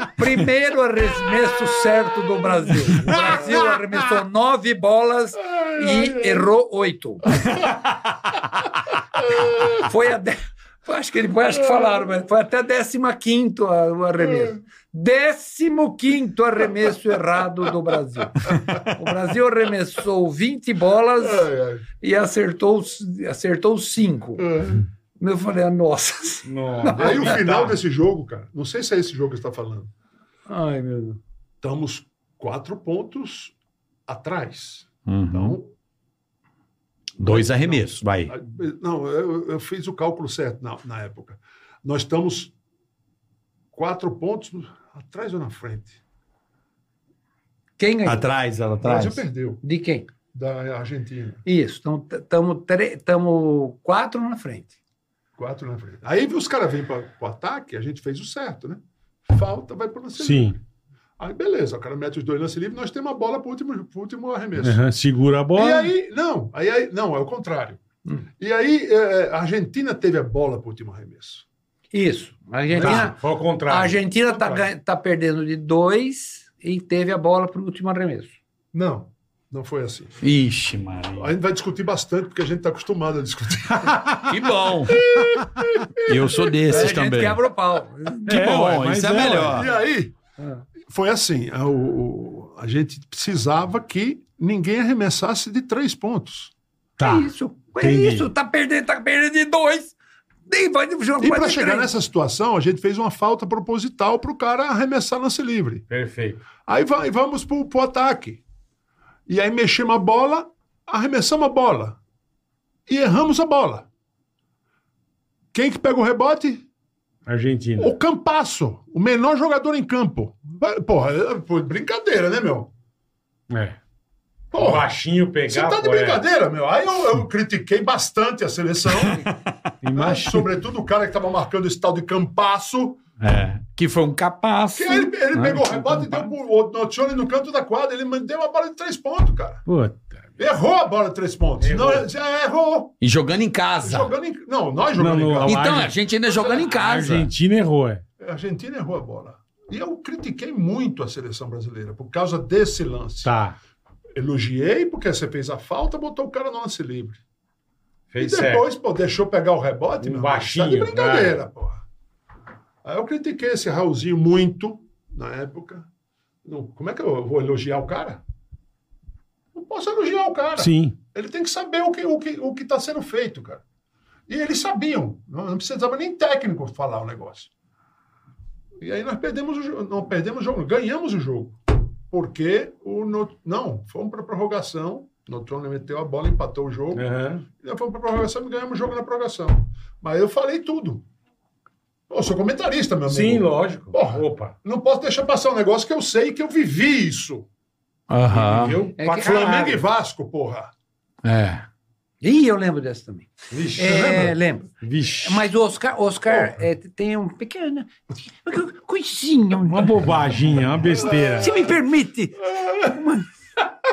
Primeiro arremesso certo do Brasil. O Brasil arremessou nove bolas e errou oito. Foi a. De... Acho que ele acho que falaram, mas foi até 15 o arremesso. 15 arremesso errado do Brasil. O Brasil arremessou 20 bolas Ai, ai. e acertou, acertou 5. Eu falei, ah, nossa. Nossa. Aí o final desse jogo, cara, não sei se é esse jogo que você está falando. Ai, meu Deus. Estamos quatro pontos atrás. Uhum. Então, Dois arremessos, vai. a- não, eu, eu fiz o cálculo certo na, na época. Nós estamos quatro pontos atrás ou na frente? Quem ganhou? Atrás, ela O Brasil atrás. perdeu De quem? da Argentina. Isso, estamos quatro na frente. Quatro na frente. Aí os caras vêm para o ataque, a gente fez o certo, né? Falta, vai para o lance livre. Sim. Aí beleza, o cara mete os dois lance livre, nós temos a bola para o último, pro último arremesso. Aham, Segura a bola. E aí, não, aí, aí- não, é o contrário. E aí, eh, a Argentina teve a bola para o último arremesso. Isso. A Argentina, Tá, foi ao a contrário. Argentina tá, Vai. ganha- tá perdendo de dois e teve a bola para o último arremesso. Não, não foi assim. Ixi, mano. A gente vai discutir bastante, porque a gente está acostumado a discutir. Que bom. Eu sou desses a também. gente quebra o pau. Que É, bom, ué, mas isso é, é, ué. melhor. E aí, Ah. foi assim: a, o- a gente precisava que ninguém arremessasse de três pontos. Tá. É isso. entendi. É isso. Tá perdendo, tá perdendo de dois. Nem vai de jogo. E vai para de chegar três. nessa situação, a gente fez uma falta proposital para o cara arremessar lance livre. Perfeito. Aí vai, vamos pro, pro ataque. E aí mexemos a bola, arremessamos a bola. E erramos a bola. Quem que pega o rebote? Argentina. O Campasso, o menor jogador em campo. Vai- Porra, é- pô, brincadeira, né, meu? É. O Porra, baixinho você pegar. tá de pô, é. brincadeira, meu? Aí eu, eu critiquei bastante a seleção, Imagina. sobretudo o cara que tava marcando esse tal de Campasso. É. Que foi um capaz. Que ele, ele Ah, pegou o que rebote e deu pro o Nocione no canto da quadra. Ele mandou uma bola de três pontos, cara. Puta. Errou a bola de três pontos. Errou. Não, já errou. E jogando em casa. Jogando em... Não, nós jogando Não, em não, casa. Então, Argen- a gente ainda jogando em A casa. Argentina errou, é. A Argentina errou a bola. E eu critiquei muito a seleção brasileira por causa desse lance. Tá. Elogiei porque você fez a falta, botou o cara no lance livre. Fez e certo. depois, pô, deixou pegar o rebote, Um meu irmão. Isso tá de baixinho, né? brincadeira, porra. Aí eu critiquei esse Raulzinho muito na época. Não, como é que eu vou elogiar o cara? Não posso elogiar o cara. Sim. Ele tem que saber o que o que o que está sendo feito, cara. E eles sabiam. Não, não precisava nem técnico falar o negócio. E aí nós perdemos o jogo. Não perdemos o jogo, ganhamos o jogo. Porque o. No- Não, fomos para prorrogação. Notrone meteu a bola, empatou o jogo. Aham. E nós fomos para prorrogação e ganhamos o jogo na prorrogação. Mas eu falei tudo. Eu sou comentarista, meu amigo. Sim, lógico. Porra. Opa. Não posso deixar passar um negócio que eu sei que eu vivi isso. Ah. Aham. Viu? É Pra que- Flamengo. Flamengo e Vasco, porra. É. Ih, eu lembro dessa também. Vixe. É, lembra? lembro. Vixe. Mas o Oscar, Oscar é, tem um pequeno. Coisinha. um- Uma bobaginha, é uma besteira. Se me permite. Uma-